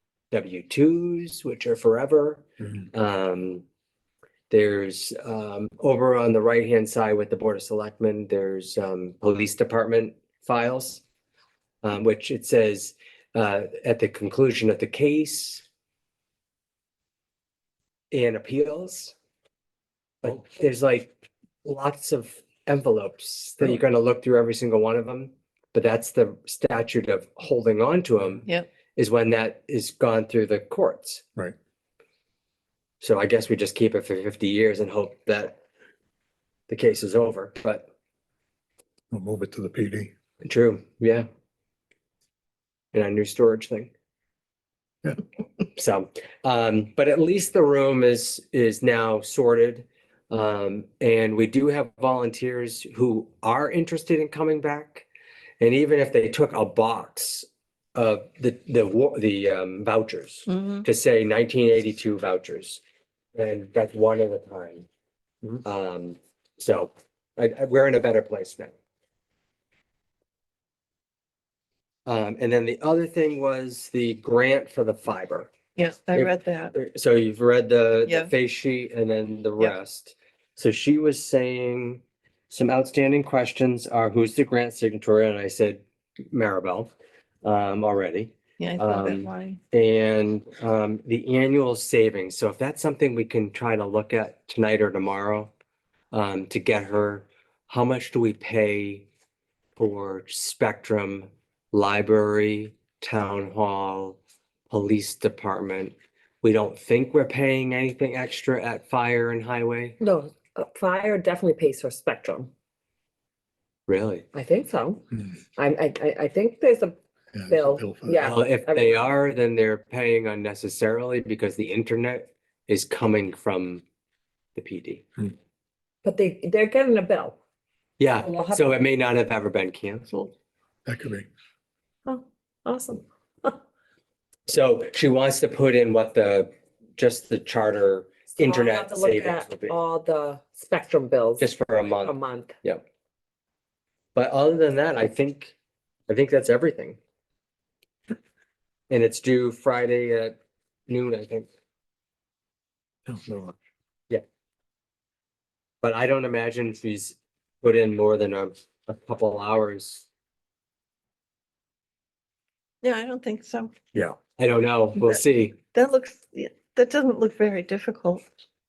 W twos, which are forever. Mhm. Um, there's, um, over on the right-hand side with the Board of Selectmen, there's, um, Police Department files. Um, which it says, uh, at the conclusion of the case and appeals. But Oh. there's like lots of envelopes that you're Really? gonna look through every single one of them. But that's the statute of holding on to them Yep. is when that is gone through the courts. Right. So I guess we just keep it for fifty years and hope that the case is over, but We'll move it to the PD. true, yeah. And our new storage thing. Yeah. So, um, but at least the room is, is now sorted. Um, and we do have volunteers who are interested in coming back. And even if they took a box of the, the, wa- the um, vouchers, Mhm. to say nineteen eighty-two vouchers. And that's one at a time. Mhm. Um, so I, I- we're in a better place now. Um, and then the other thing was the grant for the fiber. Yeah, I If- read that. So you've read the, the Yeah. face sheet and then the Yeah. rest. So she was saying, some outstanding questions are who's the grant signatory? And I said, Maribel, um, already. Yeah, I saw that um, line. And um, the annual savings, so if that's something we can try to look at tonight or tomorrow um, to get her, how much do we pay for Spectrum, library, town hall, police department? We don't think we're paying anything extra at fire and highway, No, uh, fire definitely pays for spectrum. really? I think so. Hmm. I, I, I- I think there's a, Yeah, there's a Bill, for that. yeah. Well, if I- they are, then they're paying unnecessarily because the internet is coming from the PD. but they, they're getting a bill. Yeah, Well, how so it may not have ever been canceled. That could be. Oh, awesome. So she wants to put in what the, just the charter, So I'll Internet have to look savings at would be- All the spectrum bills just for a a month. month. But other than that, I think, I think that's everything. And it's due Friday at noon, I think. Yeah, so, But I don't imagine she's put in more than a, a couple hours. Yeah, I don't think so. I don't know, we'll Okay. see. That looks, yeah, that doesn't look very difficult.